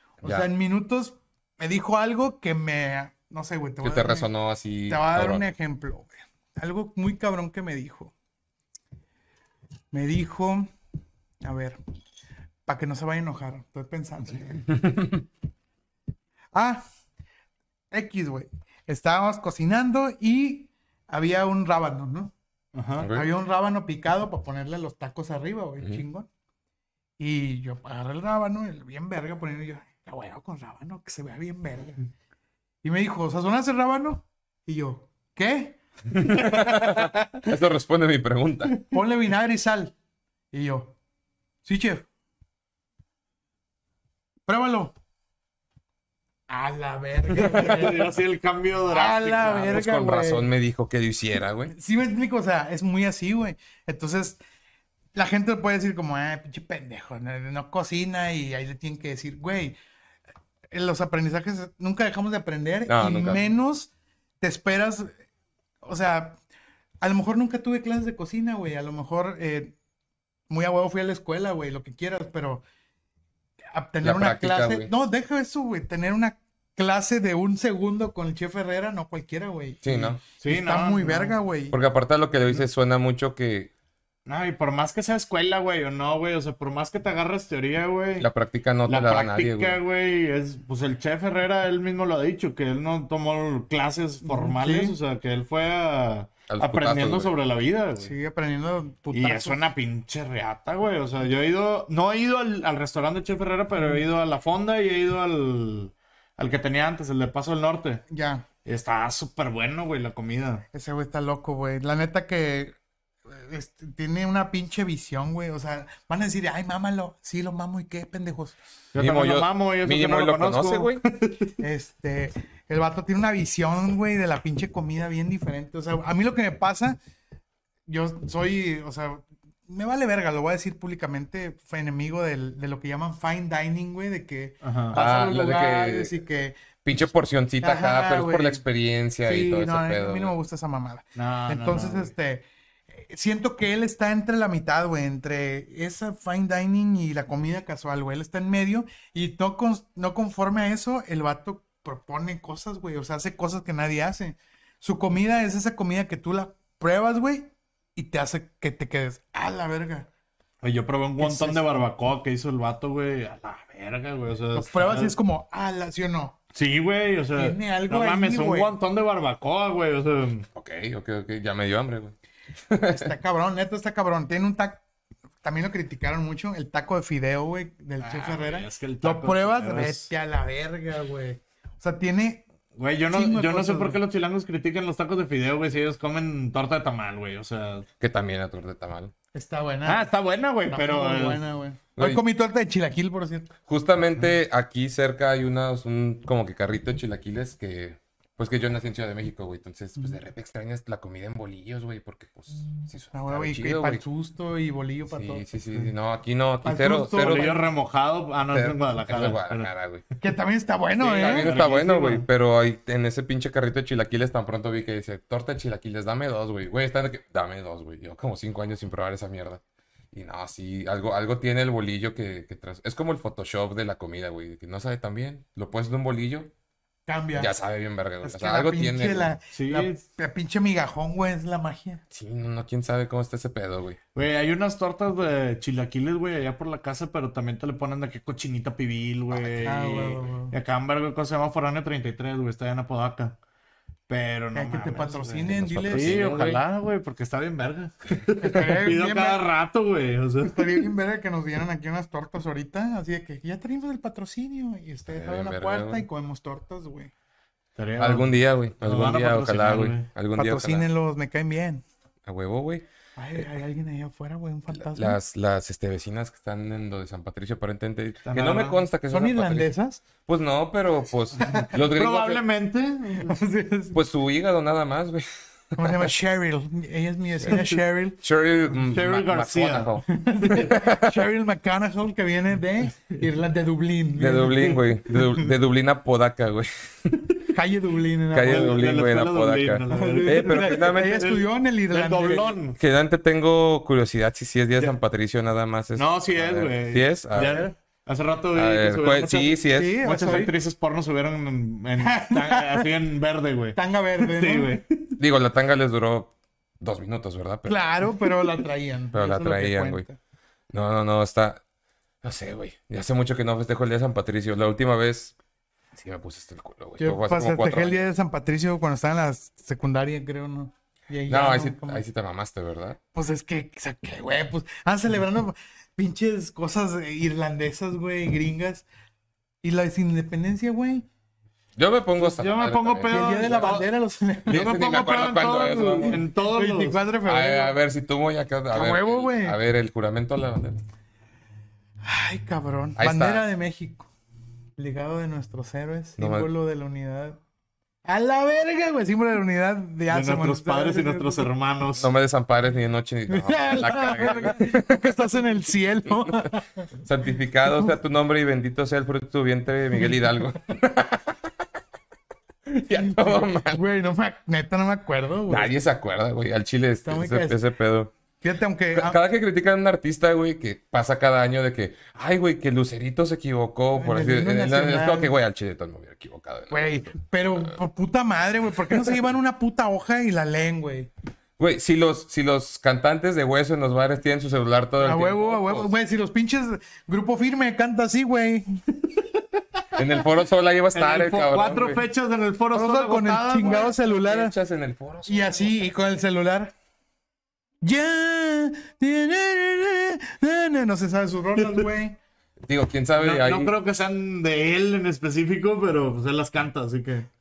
O Ya. sea, en minutos me dijo algo que me, no sé, güey, te voy que a te dar un- resonó así. te voy a dar cabrón. un ejemplo, güey. Algo muy cabrón que me dijo. Me dijo, a ver, para que no se vaya a enojar, estoy pensando. ah, X, güey. Estábamos cocinando y había un rábano, ¿no? Ajá. Ok. Había un rábano picado para ponerle los tacos arriba, güey, ¿Eh? Ujú. chingón. Y yo agarré el rábano, el bien verga, poniendo yo, qué huevo con rábano, que se vea bien verga. Y me dijo, ¿sazonas el rábano? Y yo, ¿qué? Esto responde a mi pregunta. Ponle vinagre y sal. Y yo, sí, chef. Pruébalo. A la verga. Te güey. dio así el cambio A drástico. la Ah, pues verga, con güey. razón me dijo que lo hiciera, güey. Sí me explico, o sea, es muy así, güey. Entonces, la gente puede decir como, ah, pinche pendejo, no, no cocina y ahí le tienen que decir, güey, en los aprendizajes nunca dejamos de aprender No, y nunca. menos te esperas, o sea, a lo mejor nunca tuve clases de cocina, güey, a lo mejor eh, muy a huevo fui a la escuela, güey, lo que quieras, pero a tener La una práctica, clase, güey. no, deja eso, güey, tener una clase de un segundo con el chef Herrera, no cualquiera, güey. Sí, ¿no? Sí, Está no, muy no. verga, güey. Porque aparte de lo que le dices, suena mucho que No, y por más que sea escuela, güey, o no, güey, o sea, por más que te agarres teoría, güey, la práctica no te la la, da nadie, práctica, güey. güey, es, pues el chef Herrera, él mismo lo ha dicho, que él no tomó clases formales, Mm, sí. o sea, que él fue a- A los aprendiendo putazos, güey. sobre la vida, güey. Sigue aprendiendo Y putazos. es una pinche reata, güey. O sea, yo he ido, no he ido al, al restaurante de Chef Herrera, pero he ido a la fonda y he ido al, al que tenía antes, el de Paso del Norte. Ya, Está súper bueno, güey, la comida. ese güey está loco, güey. La neta que eh, este, tiene una pinche visión, güey. O sea, van a decir, ay, mámalo. Sí, lo mamo y qué, pendejos. Yo Mínimo también yo- lo mamo y eso que mínimo no él lo, lo conozco. conoce, güey. Este, el vato tiene una visión, güey, de la pinche comida bien diferente. O sea, a mí lo que me pasa, yo soy, o sea, me vale verga, lo voy a decir públicamente, fue enemigo del- de lo que llaman fine dining, güey, de que Ajá. vas a Ah, los lo de que- lugares y que... Pinche porcioncita acá, Ajá, pero es por güey. la experiencia y Sí, todo ese no, a pedo. mí no me güey. gusta esa mamada. Ah, No, no, Entonces, no, güey. este, eh, siento que él está entre la mitad, güey, entre esa fine dining y la comida casual, güey. Él está en medio y no, cons- no conforme a eso, el vato propone cosas, güey. O sea, hace cosas que nadie hace. Su comida es esa comida que tú la pruebas, güey, y te hace que te quedes a la verga. Oye, yo probé un ¿Qué es montón de esto? barbacoa que hizo el vato, güey. A la verga, güey. O sea, Lo está- pruebas y es como, a la, sí o no. Sí, güey, o sea. Tiene algo no ahí, mames, un güey. montón de barbacoa, güey. O sea, Ok, ok, ok. Ya me dio hambre, güey. Está cabrón, neta, está cabrón. Tiene un taco. También lo criticaron mucho, el taco de fideo, güey, del Ah, Chef Herrera. güey, es que el Lo taco de pruebas, fideo es- vete a la verga, güey. O sea, tiene. güey, yo no, Chingo de yo no sé cosas, por qué güey. los chilangos critican los tacos de fideo, güey, si ellos comen torta de tamal, güey. O sea. Que también la torta de tamal. Está Ah, buena. está buena, güey, Está pero. muy buena, güey. Güey. Hoy comí torta de chilaquil, por cierto. Justamente aquí cerca hay unas, un como que carrito de chilaquiles que, pues que yo nací en Ciudad de México, güey. Entonces, pues de repente extrañas la comida en bolillos, güey, porque pues sí Ah, suena güey, muy y- y chido, para güey. el susto y bolillo para todo. Sí, sí, sí, sí, no, aquí no, aquí Pa'l cero, susto, cero, bolillo cero, remojado. Ah, no, es en es Guadalajara. en Guadalajara, güey. Que también está bueno, Sí, ¿eh? También Verguísima. está bueno, güey, pero ahí en ese pinche carrito de chilaquiles tan pronto vi que dice, torta de chilaquiles, dame dos, güey. Güey, están de que, dame dos, güey. Yo como cinco años sin probar esa mierda. Y no, sí, algo, algo tiene el bolillo que, que tras- Es como el Photoshop de la comida, güey, de que no sabe tan bien. Lo pones en un bolillo Cambia. Ya sabe bien verga, güey. Es O que sea, la algo pinche, tiene. güey. La, Sí, la- es- la pinche migajón, güey, es la magia. Sí, no, no, quién sabe cómo está ese pedo, güey. Güey, hay unas tortas de chilaquiles, güey, allá por la casa, pero también te le ponen de qué cochinita pibil, güey. Ah, güey, güey, güey. Y acá en Verga, cosa se llama Foráneo 33, güey, está allá en Apodaca. Pero no Eh, que te mames, patrocinen, nos dile. güey. Sí, patrocinen, ojalá, güey, porque está bien verga. Estaría Pido bien cada ver- rato, güey, o sea. estaría bien verga que nos dieran aquí unas tortas ahorita. Así de que ya tenemos el patrocinio. Y Estaría usted abre bien la verga, puerta güey. y comemos tortas, güey. Estaría- Algún día, güey. Nos Algún van a día, ojalá, patrocinar, güey. güey. Algún día, ojalá. Patrocínenlos, me caen bien. A huevo, güey. Ay, hay alguien ahí afuera, güey, un fantasma. Las, las este, vecinas que están en lo de San Patricio, aparentemente. Están Que no me hablando. consta que son, ¿Son San Patricio. irlandesas? Pues no, pero pues. Los gringos. Probablemente. Pues su hígado nada más, güey. ¿Cómo se llama? Cheryl. Ella es mi vecina Cheryl. Cheryl, mm, Cheryl Ma- García. McConaughey, Cheryl McConaughey, que viene de Irlanda, de Dublín. De Dublín, güey. De, Du- de Dublín a Podaca, güey. Calle Dublín. En Calle Ah, de Apodaca. Dublín, la güey, en escuela Dublín, Apodaca. a la verga. Eh, pero finalmente. Ella estudió en el El Irlanda. doblón. Generalmente tengo curiosidad si sí es día de San Patricio nada más. es- No, sí a es, ver, güey. Sí es. A Ya, ver, Hace rato, a güey, que ver, subieron jue- muchas- sí, sí es. Sí, Muchas vas a ver. actrices porno subieron en, en- tan- así en verde, güey. Tanga verde, ¿no? Sí, güey. Digo, la tanga les duró dos minutos, ¿verdad? Pero- Claro, pero la traían. Pero la Eso es lo que traían, güey. cuenta. No, no, no, está. No sé, güey. Ya hace mucho que no festejo el día de San Patricio. La última vez. Sí, me puse hasta el culo, güey. Fue Yo hace como pasé cuatro el años. día de San Patricio cuando estaba en la secundaria, creo, ¿no? Y ahí No, ya, ahí sí, Como- ahí sí te mamaste, ¿verdad? Pues es que, o sea, que, güey, pues ah, celebrando pinches cosas eh, irlandesas, güey, gringas. Y la independencia, güey. Yo me pongo hasta. Yo la me madre pongo Y también. el pedo. día de la bandera los celebran Yo me Ese ni me pongo acuerdo pedo en cuándo es, todos, güey. en todos el los... 24 de A ver, febrero. a ver, si tú voy acá. A, A ver, huevo, el- güey. A ver, el juramento a la bandera. Ay, cabrón. Ahí está. bandera de México. Ligado de nuestros héroes. No me- símbolo de la unidad. A la verga, güey. Símbolo de la unidad de, De Asia, nuestros mano. padres y nuestros hermanos. No me desampares ni de noche ni de no, A Ah, la la cagué, güey. verga. Tú que estás en el cielo. Santificado sea tu nombre y bendito sea el fruto de tu vientre, Miguel Hidalgo. ya todo mal. Güey, no me, neta no me acuerdo, güey. Nadie se acuerda, güey. Al chile este- Está muy Eh, ah. ese, cas- ese pedo. Fíjate, aunque. Ca- Cada que critican a un artista, güey, que pasa cada año de que, ay, güey, que Lucerito se equivocó, Ay, por en así el himno en el- Es nacional. como que, güey, al chiletón me hubiera equivocado. ¿no? Güey, pero por puta madre, güey. ¿Por qué no se llevan una puta hoja y la leen, güey? Güey, si los, si los cantantes de hueso en los bares tienen su celular todo el A tiempo. huevo, a huevo. pues, Güey, si los pinches grupo firme canta así, güey. En el foro sola lleva a En estar el el fo- cabrón. cuatro güey. fechas en el foro Todo Sol con agotadas, el chingado güey. celular. Fechas en el foro Sol. Y así, y con el celular. Ya. No se sabe sus rolas, güey. Digo, quién sabe. No, ahí- no creo que sean de él en específico, pero pues él las canta, así que.